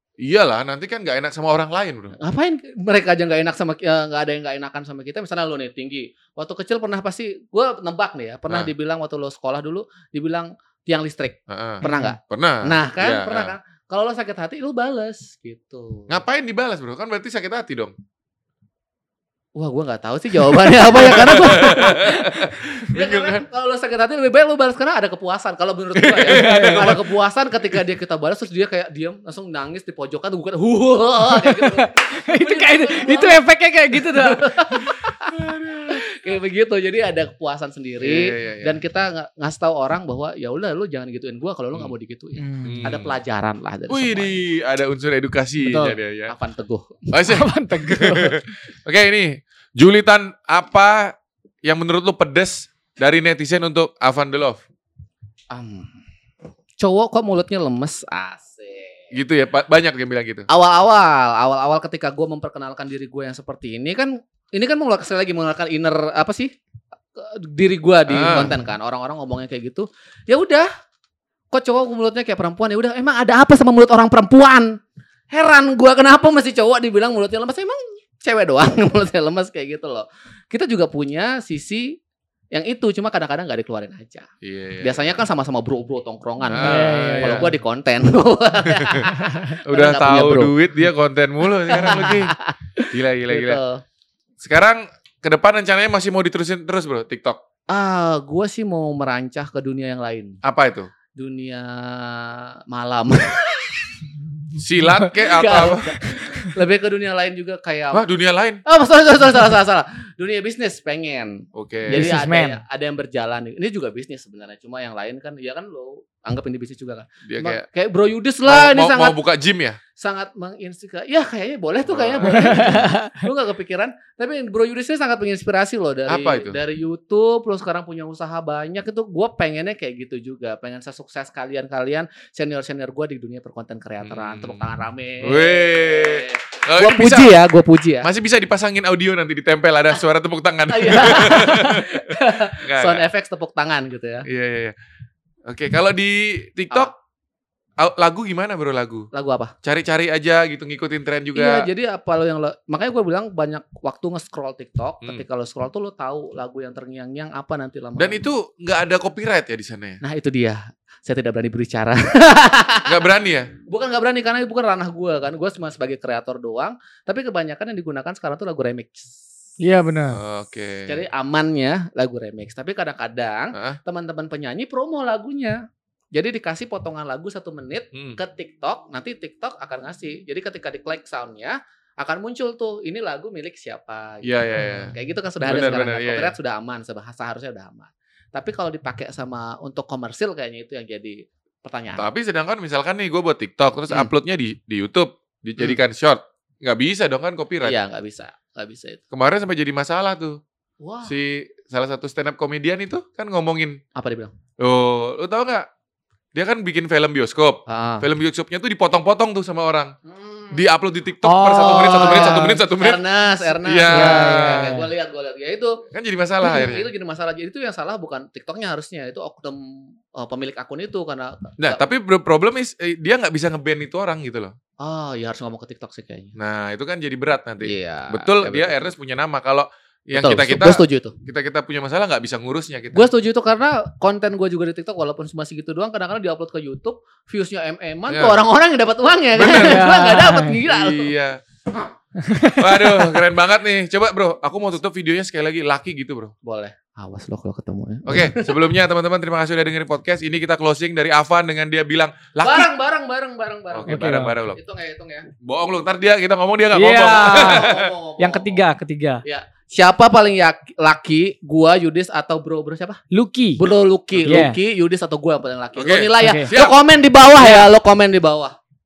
Iyalah, nanti kan nggak enak sama orang lain bro. Ngapain mereka aja nggak enak sama ki- eh, nggak ada yang nggak enakan sama kita. Misalnya lo nih tinggi. Waktu kecil pernah pasti gue nebak nih ya. Pernah Ah. dibilang waktu lo sekolah dulu dibilang tiang listrik. Heeh. Pernah nggak? Pernah. Nah kan Iya, pernah ah. kan. Kalau lo sakit hati lo bales gitu. Ngapain dibalas bro? Kan berarti sakit hati dong. Wah gue nggak tahu sih jawabannya apa ya karena gue Ya, Bingung karena kan? kalau lo sakit hati lebih baik lo balas karena ada kepuasan kalau menurut gue Iya, ya ada kepuasan ketika dia kita balas terus dia kayak diam langsung nangis di pojokan bukan huuuh kayak gitu. itu kayak itu efeknya kayak gitu tuh. kayak begitu jadi ada kepuasan Iya, sendiri iya, iya. dan kita nga- ngasih tahu orang bahwa ya udah lo jangan gituin gue kalau lo nggak mau digituin Hmm. ada pelajaran lah dari Wih, semua di- ada unsur edukasi Betul. dia ya. kapan teguh Oh, sih. Kapan teguh? Oke ini Julitan apa yang menurut lu pedes dari netizen untuk Avan The Love? Am. cowok kok mulutnya lemes asik Gitu ya pa- banyak yang bilang gitu. awal-awal, awal-awal ketika gue memperkenalkan diri gue yang seperti ini kan, ini kan mengeluarkan sekali lagi mengeluarkan inner apa sih ke- diri gue di Ah. konten kan. Orang-orang ngomongnya kayak gitu. Ya udah, kok cowok mulutnya kayak perempuan ya udah. Emang ada apa sama mulut orang perempuan? Heran gue kenapa masih cowok dibilang mulutnya lemas? Emang cewek doang yang mulutnya lemas kayak gitu loh. Kita juga punya sisi yang itu cuma kadang-kadang nggak dikeluarin aja. Iya. iya. Biasanya kan sama-sama bro-bro Ah, tongkrongan. kan. iya, Kalau iya. gue di konten, udah nggak punya tahu bro. duit dia konten mulu sekarang lagi. Gila gila gila. gitu. Sekarang ke depan rencananya masih mau diterusin terus bro TikTok. Ah, gue sih mau merancah ke dunia yang lain, Apa itu? dunia malam. Silat kek Nggak, atau apa? nggak. Lebih ke dunia lain juga kayak. Wah, dunia lain. Oh, sorry, sorry, sorry, salah, salah, salah. Dunia bisnis pengen. Oke. Jadi ada Businessman. yang, ada yang berjalan. Ini juga bisnis sebenarnya, cuma yang lain kan, ya kan lo anggap ini bisnis juga kan. Dia Cuma Ya, kayak kayak Bro Yudis mau, lah, ini mau- sangat mau buka gym ya? sangat menginspirasi. Ya kayaknya boleh tuh, kayaknya Oh. boleh. Lu gak kepikiran. Tapi Bro Yudis ini sangat menginspirasi loh dari Apa itu? dari YouTube, lo sekarang punya usaha banyak itu. Gue pengennya kayak gitu juga. Pengen sesukses kalian-kalian senior senior gue di dunia perkonten Hmm. kreatoran. Tepuk tangan rame. Weh. Kalau Gue Eh, ini bisa, puji ya, gue puji ya. masih bisa dipasangin audio nanti ditempel ada suara tepuk tangan. Ah, iya. Nggak, Sound effects tepuk tangan gitu ya. Iya iya. iya. Oke, kalau di TikTok au- lagu gimana bro lagu? Lagu apa? Cari-cari aja gitu ngikutin tren Iya, juga. jadi apa lo yang lo makanya gue bilang banyak waktu nge-scroll TikTok. Hmm. Ketika lo scroll tuh lo tahu lagu yang terngiang-ngiang apa nanti lama. Dan itu nggak ada copyright ya di sana ya? Nah itu dia. Saya tidak berani berbicara. Nggak berani ya? Bukan nggak berani karena itu bukan ranah gue kan. Gue cuma sebagai kreator doang. Tapi kebanyakan yang digunakan sekarang tuh lagu remix. Iya benar. Oke. Jadi amannya lagu remix. Tapi kadang-kadang Hah? teman-teman penyanyi promo lagunya. Jadi dikasih potongan lagu satu menit Hmm. ke TikTok. Nanti TikTok akan ngasih. Jadi ketika diklik soundnya akan muncul tuh ini lagu milik siapa. gitu. Iya iya iya. Kayak gitu kan sudah ada Benar, sekarang. benar, kan. iya, iya. Copyright sudah aman, sebahasa harusnya udah aman. Tapi kalau dipakai sama untuk komersil kayaknya itu yang jadi pertanyaan. Tapi sedangkan misalkan nih gue buat TikTok terus Hmm. uploadnya di di YouTube dijadikan short, nggak bisa dong kan copyright. Iya nggak bisa, nggak bisa itu. Kemarin sampai jadi masalah tuh Wah, si salah satu stand up komedian itu kan ngomongin, apa dia bilang? oh lu tau nggak? Dia kan bikin film bioskop. Ah. Film bioskopnya tuh dipotong-potong tuh sama orang. Hmm. di upload di TikTok per satu menit satu menit satu menit satu menit Ernest, Ernest. Iya. Gue lihat, gue lihat. Ya itu. kan jadi masalah Itu akhirnya. jadi masalah. Jadi itu yang salah bukan TikToknya harusnya. Itu oknum eh, pemilik akun itu karena Nah tapi bro- problem is eh, dia nggak bisa nge-ban itu orang gitu loh. ah ya harus ngomong ke TikTok sih kayaknya. Nah itu kan jadi berat nanti. Iya. Betul Ya, dia betul. Ernest punya nama kalau yang Betul, kita kita Gue setuju itu. kita kita punya masalah nggak bisa ngurusnya kita. Gue setuju itu karena konten gue juga di TikTok walaupun cuma segitu doang kadang-kadang diupload ke YouTube viewsnya mm-an Iya. tuh orang-orang yang dapat uangnya kan. Bener. gue nggak dapat gila. lu. Iya. Waduh keren banget nih. Coba bro, aku mau tutup videonya sekali lagi laki gitu bro. Boleh. Awas lo kalau ketemu ya. Oke sebelumnya teman-teman terima kasih udah dengerin podcast. Ini kita closing dari Avan dengan dia bilang laki. Bareng, bareng, bareng, bareng, bareng. Oke Oke, bareng-bareng loh. Hitung ya, hitung ya. Bohong lu ntar dia kita ngomong dia nggak Iya. ngomong. Ngomong-ngomong. Yang ketiga, ketiga. Ya. Siapa paling yak- laki? Gua, Yudis atau bro bro siapa? Lucky. Bro Lucky, Yeah. Lucky, Yudis atau gua yang paling laki. Oke. Lo nilai ya. Oke. Siap. Lo komen di bawah ya, lo komen di bawah.